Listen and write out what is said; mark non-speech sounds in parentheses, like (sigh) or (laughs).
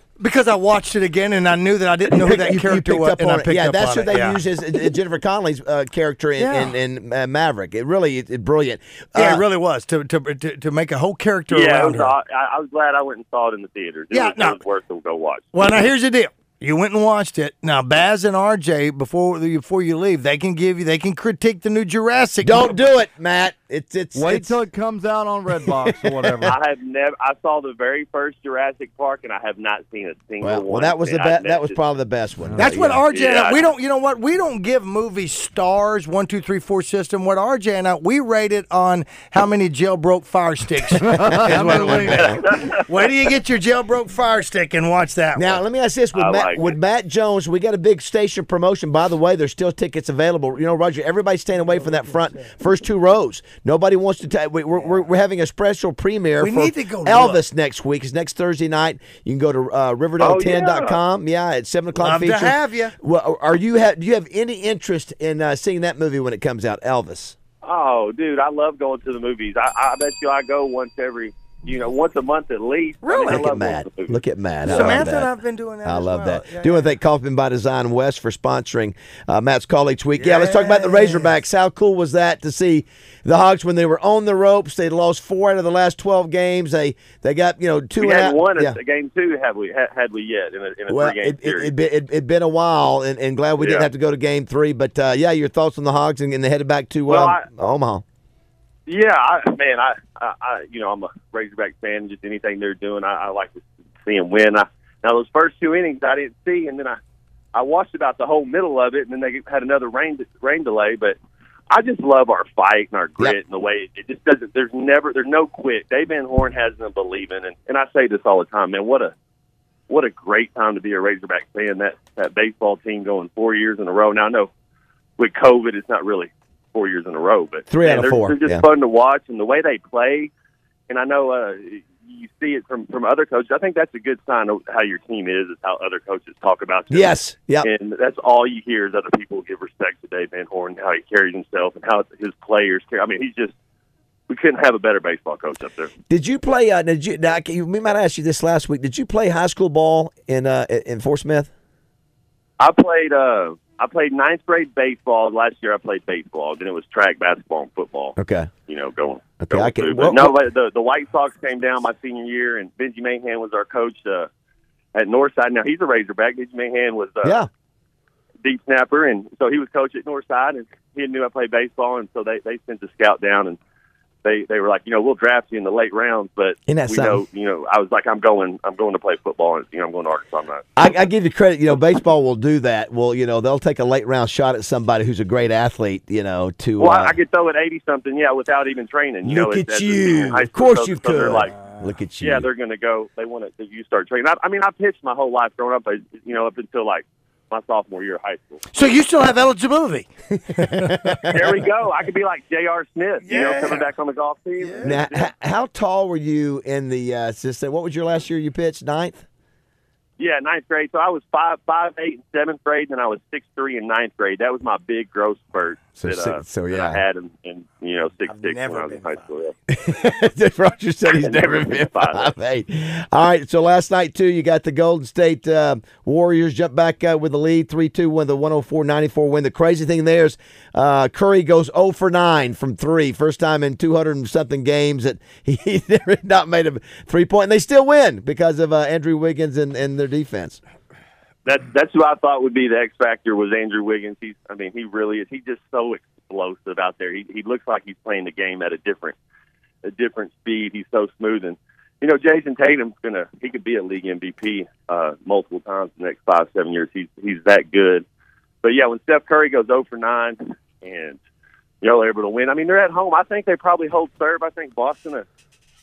Because I watched it again and I knew that I didn't know who picked- that you- you character picked was, up and on I it. picked yeah, up that's on what it. they yeah. use as uh, Jennifer Connelly's uh, character in, Yeah. in, in uh, Maverick. It really it, brilliant. Yeah, Uh, it really was to, to to to make a whole character Yeah, it around was, her. aw- I, I was glad I went and saw it in the theaters. It Yeah, was, no. it was worth it. Go watch. Well, now here's the deal. You went and watched it. Now Baz and RJ, before before you leave, they can give you, they can critique the new Jurassic. Don't do it, Matt. It's it's Wait it's, till it comes out on Redbox or whatever. I have never. I saw the very first Jurassic Park, and I have not seen a single well, one. well, that was the since. best. I've That was never- probably the best one. That's Uh, what yeah. RJ and I, Yeah. we don't. You know what? We don't give movies stars one two three four system. What RJ and I we rate it on how many jailbroke fire (laughs) sticks. is what it would be. Where do you get your jailbroke fire stick and watch that? Now one? let me ask this: With I Matt, like with it. Matt Jones, we got a big station promotion. By the way, there's still tickets available. You know, Roger, everybody's staying away from that front first two rows. Nobody wants to. Ta- we, we're, we're we're having a special premiere We for need to go Elvis look. next week. It's next Thursday night. You can go to uh, Riverdale10.com. yeah. at seven o'clock. Oh, Love to feature. have ya. Well, are you ha- do you have any interest in uh, seeing that movie when it comes out, Elvis? Oh, dude, I love going to the movies. I, I bet you I go once every you know, once a month at least. Really? I, mean, I Look at love Matt. watching the movies. Look at Matt. I love Samantha that. and I've been doing that I as love well. that. Yeah, Do want yeah. to thank Kaufman by Design West for sponsoring uh, Matt's call each week. Yeah, let's talk about the Razorbacks. How cool was that to see the Hogs when they were on the ropes? They lost four out of the last twelve games. They they got you know two. We and had out- one yeah. a game two. Have we had, had we yet in a, in a Well, three game it, it, series? it, been- it, it been a while, and, and glad we didn't Yeah. have to go to game three. But uh, yeah, your thoughts on the Hogs and, and they headed back to Well, um, I- Omaha. Yeah, I, man, I, I, I, you know, I'm a Razorback fan. Just anything they're doing, I, I like to see them win. I, now those first two innings, I didn't see, and then I, I watched about the whole middle of it, and then they had another rain rain delay. But I just love our fight and our grit and the way it, it just doesn't. There's never, there's no quit. Dave Van Horn has them believing, and and I say this all the time, man. What a what a great time to be a Razorback fan. That that baseball team going four years in a row. Now I know with COVID, it's not really four years in a row, but Three out of they're, four, They're just yeah. fun to watch, and the way they play. And I know uh, you see it from from other coaches. I think that's a good sign of how your team is, is how other coaches talk about you. Yes, yeah, And that's all you hear is other people give respect to Dave Van Horn, how he carries himself, and how his players carry. I mean, he's just. We couldn't have a better baseball coach up there. Did you play? Uh, did you? Now, I can- we might ask you this last week. Did you play high school ball in uh, in Fort Smith? I played. uh I played ninth grade baseball last year. I played baseball. Then it was track, basketball, and football. Okay. you know, going. Okay, going I can- through. what- But no, but the the White Sox came down my senior year, and Benji Mahan was our coach uh, at Northside. Now he's a Razorback. Benji Mahan was uh, yeah. deep snapper, and so he was coach at Northside, and he knew I played baseball, and so they they sent a scout down, and they they were like, you know, we'll draft you in the late rounds, but Isn't that we know, something? you know, I was like, I'm going, I'm going to play football, and you know, I'm going to Arkansas. I'm not. I, I give you credit. You know, baseball will do that. Well, you know, they'll take a late round shot at somebody who's a great athlete. You know, to Well, uh, I, I could throw at eighty something, yeah, without even training. You look know, as- at as a senior in you. high Of school, course so- you so could. they're like, look at you. Yeah, they're going to go. They want to. You start training. I, I mean, I pitched my whole life growing up. I, you know, up until like my sophomore year of high school. So you still have eligibility. There we go. I could be like J.R. Smith. You (laughs) know, coming back on the golf team. Now, h- how tall were you in the uh, system? What was your last year you pitched? Ninth. Yeah, ninth grade. So I was five, five, eight, in seventh grade, and then I was six, three in ninth grade. That was my big growth spurt. So that, six- uh, so, that yeah. I had in, in you know six, six when never I was in been high school. Yeah. (laughs) Roger said he's I've never never been been five. five eight. All right, so last night too, you got the Golden State uh, Warriors jump back uh, with oh the lead, three two, win the 104-94 win. The crazy thing there is uh, Curry goes zero for nine from three, first time in two hundred and something games that (laughs) he's never not made a three point, and they still win because of uh, Andrew Wiggins and, and their defense. That's that's who I thought would be the X factor was Andrew Wiggins. He's I mean he really is. He's just so explosive out there. He he looks like he's playing the game at a different a different speed. He's so smooth and you know Jason Tatum's gonna he could be a league MVP uh, multiple times in the next five seven years. He's he's that good. But yeah, when Steph Curry goes 0 for nine and you know they're able to win. I mean they're at home. I think they probably hold serve. I think Boston. Uh,